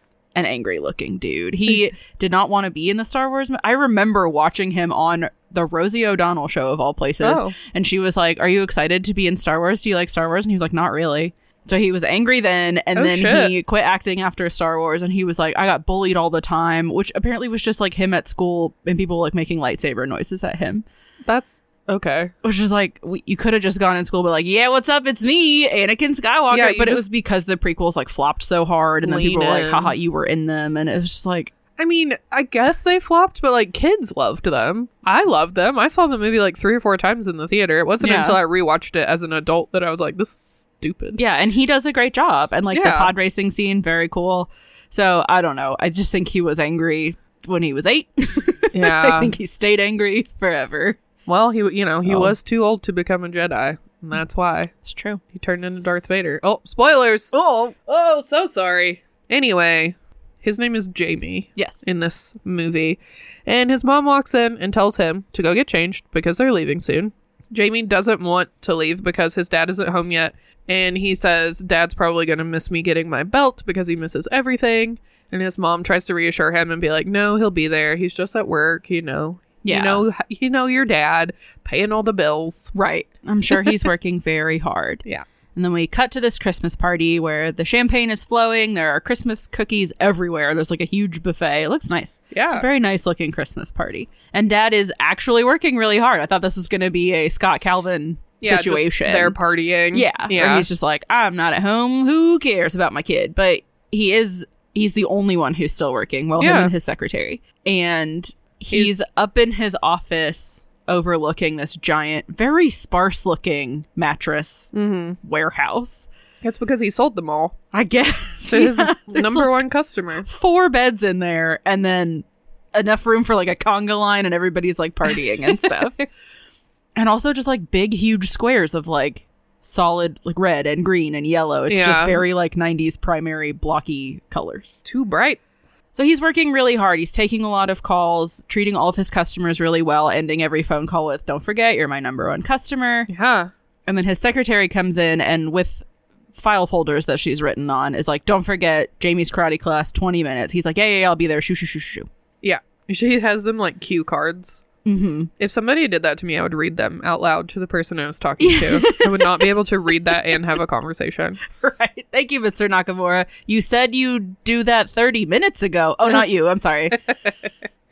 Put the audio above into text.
an angry looking dude. He Mm. did not want to be in the Star Wars. mo- I remember watching him on the Rosie O'Donnell show of all places. Oh. And she was like, Are you excited to be in Star Wars? Do you like Star Wars? And he was like, Not really. So he was angry then. And Oh, then shit. he quit acting after Star Wars. And he was like, I got bullied all the time, which apparently was just like him at school and people like making lightsaber noises at him. That's okay. Which is like, we, you could have just gone in school, but like, yeah, what's up? It's me, Anakin Skywalker. Yeah, you but it just- was because the prequels like flopped so hard, and then Lean people were like, in. haha, you were in them. And it was just like, I mean, I guess they flopped, but like kids loved them. I loved them. I saw the movie like three or four times in the theater. It wasn't Yeah. until I rewatched it as an adult that I was like, this is stupid. yeah, and he does a great job. And like the Yeah. pod racing scene, very cool. So I don't know. I just think he was angry when he was eight. I Yeah. think he stayed angry forever. well, he you know, he So. was too old to become a Jedi, and that's why. It's true. He turned into Darth Vader. Oh, spoilers. Oh, Oh, so sorry. Anyway, his name is Jamie yes. in this movie. And his mom walks in and tells him to go get changed because they're leaving soon. Jamie doesn't want to leave because his dad isn't home yet. And he says, Dad's probably going to miss me getting my belt because he misses everything. And his mom tries to reassure him and be like, No, he'll be there. He's just at work, you know. Yeah. You know, you know your dad paying all the bills. Right. I'm sure he's working very hard. Yeah. And then we cut to this Christmas party where the champagne is flowing. There are Christmas cookies everywhere. There's like a huge buffet. It looks nice. Yeah. It's a very nice looking Christmas party. And dad is actually working really hard. I thought this was going to be a Scott Calvin Yeah, just situation. They're partying. Yeah. Yeah. Yeah. Where he's just like, I'm not at home. Who cares about my kid? But he is, he's the only one who's still working. Well, him Yeah. and his secretary. And he's, up in his office overlooking this giant, very sparse looking mattress Mm-hmm. warehouse. That's because he sold them all I guess. to his Yeah, there's number like one customer. four beds in there and then enough room for like a conga line and everybody's like partying and stuff. and also just like big huge squares of like solid like red and green and yellow. It's just Yeah. very like 90s primary blocky colors. Too bright. So he's working really hard. He's taking a lot of calls, treating all of his customers really well, ending every phone call with don't forget you're my number one customer. Yeah. And then his secretary comes in and with file folders that she's written on is like, don't forget Jamie's karate class, 20 minutes. He's like, yeah, yeah, yeah I'll be there. Shoo, shoo, shoo, shoo. shoo." Yeah. She has them like cue cards. Mm-hmm. If somebody did that to me, I would read them out loud to the person I was talking to. I would not be able to read that and have a conversation. Right. Thank you, Mr. Nakamura. You said you do that 30 minutes ago. Oh, not you. I'm sorry.